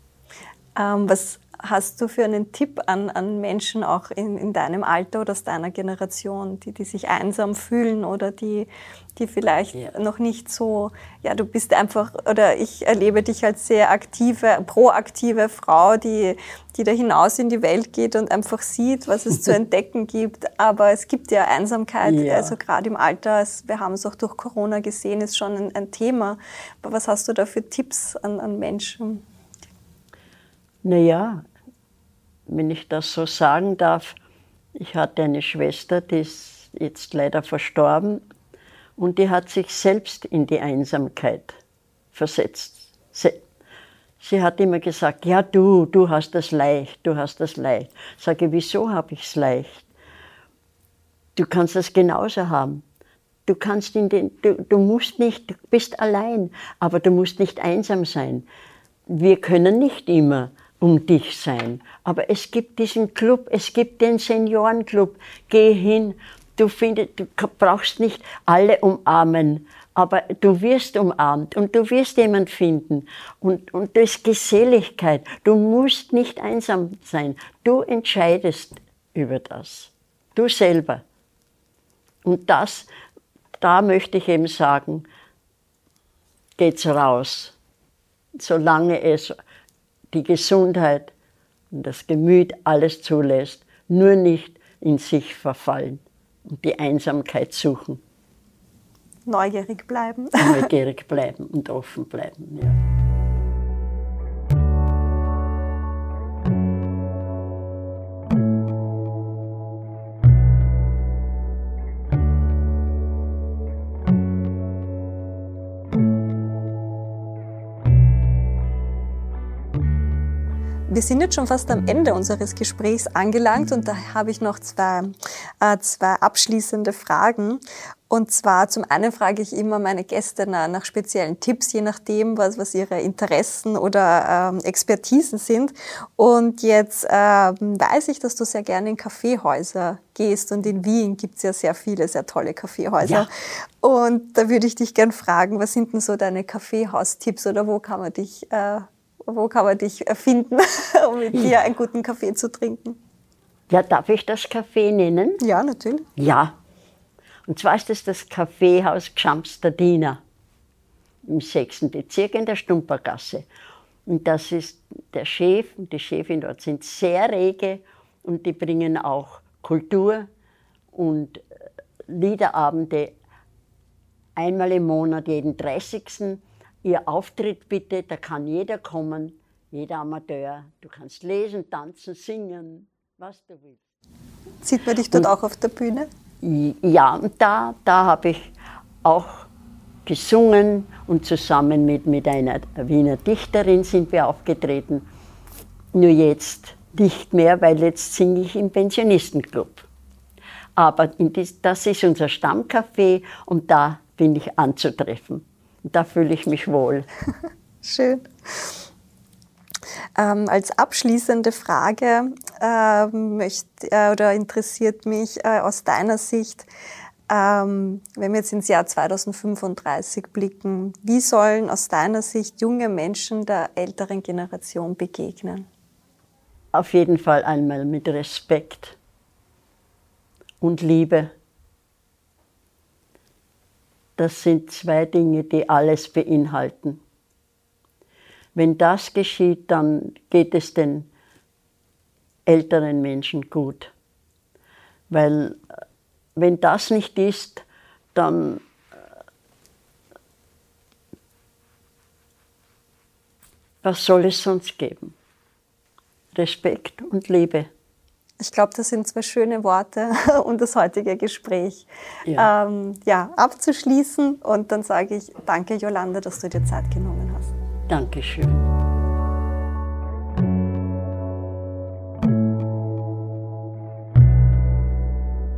Ähm, was hast du für einen Tipp an, an Menschen auch in, in deinem Alter oder aus deiner Generation, die, die sich einsam fühlen oder die, die vielleicht ja. noch nicht so, ja, du bist einfach, oder ich erlebe dich als sehr aktive, proaktive Frau, die, die da hinaus in die Welt geht und einfach sieht, was es zu entdecken gibt. Aber es gibt ja Einsamkeit, ja. also gerade im Alter, wir haben es auch durch Corona gesehen, ist schon ein, ein Thema. Aber was hast du da für Tipps an, an Menschen? Naja, wenn ich das so sagen darf, ich hatte eine Schwester, die ist jetzt leider verstorben und die hat sich selbst in die Einsamkeit versetzt. Sie, hat immer gesagt, ja du, du hast das leicht, du hast das leicht. Sage, wieso habe ich es leicht? Du kannst das genauso haben. Du kannst in den, du, du musst nicht, du bist allein, aber du musst nicht einsam sein. Wir können nicht immer um dich sein. Aber es gibt diesen Club, es gibt den Seniorenclub. Geh hin. Du, findest, du brauchst nicht alle umarmen, aber du wirst umarmt und du wirst jemand finden. Und, und das ist Geselligkeit. Du musst nicht einsam sein. Du entscheidest über das. Du selber. Und das, da möchte ich eben sagen, geht's raus. Solange es die Gesundheit und das Gemüt alles zulässt, nur nicht in sich verfallen und die Einsamkeit suchen. Neugierig bleiben. Neugierig bleiben und offen bleiben, ja. Wir sind jetzt schon fast am Ende unseres Gesprächs angelangt und da habe ich noch zwei äh, zwei abschließende Fragen. Und zwar zum einen frage ich immer meine Gäste nach, nach speziellen Tipps, je nachdem, was, was ihre Interessen oder ähm, Expertisen sind. Und jetzt ähm, weiß ich, dass du sehr gerne in Kaffeehäuser gehst. Und in Wien gibt es ja sehr viele, sehr tolle Kaffeehäuser. Ja. Und da würde ich dich gern fragen, was sind denn so deine Kaffeehaustipps oder wo kann man dich, äh, wo kann man dich finden, um mit dir einen guten Kaffee zu trinken? Ja, darf ich das Café nennen? Ja, natürlich. Ja, und zwar ist es das Kaffeehaus Gschamster Diener im 6. Bezirk in der Stumpergasse. Und das ist der Chef und die Chefin dort sind sehr rege und die bringen auch Kultur und äh, Liederabende einmal im Monat, jeden 30. Ihr Auftritt bitte, da kann jeder kommen, jeder Amateur. Du kannst lesen, tanzen, singen, was du willst. Sieht man dich dort und, auch auf der Bühne? Ja, und da, da habe ich auch gesungen und zusammen mit, mit einer Wiener Dichterin sind wir aufgetreten. Nur jetzt nicht mehr, weil jetzt singe ich im Pensionistenclub. Aber dies, das ist unser Stammcafé und da bin ich anzutreffen. Da fühle ich mich wohl. Schön. Ähm, als abschließende Frage äh, möcht, äh, oder interessiert mich äh, aus deiner Sicht, ähm, wenn wir jetzt ins Jahr 2035 blicken, wie sollen aus deiner Sicht junge Menschen der älteren Generation begegnen? Auf jeden Fall einmal mit Respekt und Liebe. Das sind zwei Dinge, die alles beinhalten. Wenn das geschieht, dann geht es den älteren Menschen gut. Weil äh, wenn das nicht ist, dann äh, was soll es sonst geben? Respekt und Liebe. Ich glaube, das sind zwei schöne Worte, um das heutige Gespräch ja. Ähm, ja, abzuschließen. Und dann sage ich danke, Jolanda, dass du dir Zeit genommen hast. Dankeschön.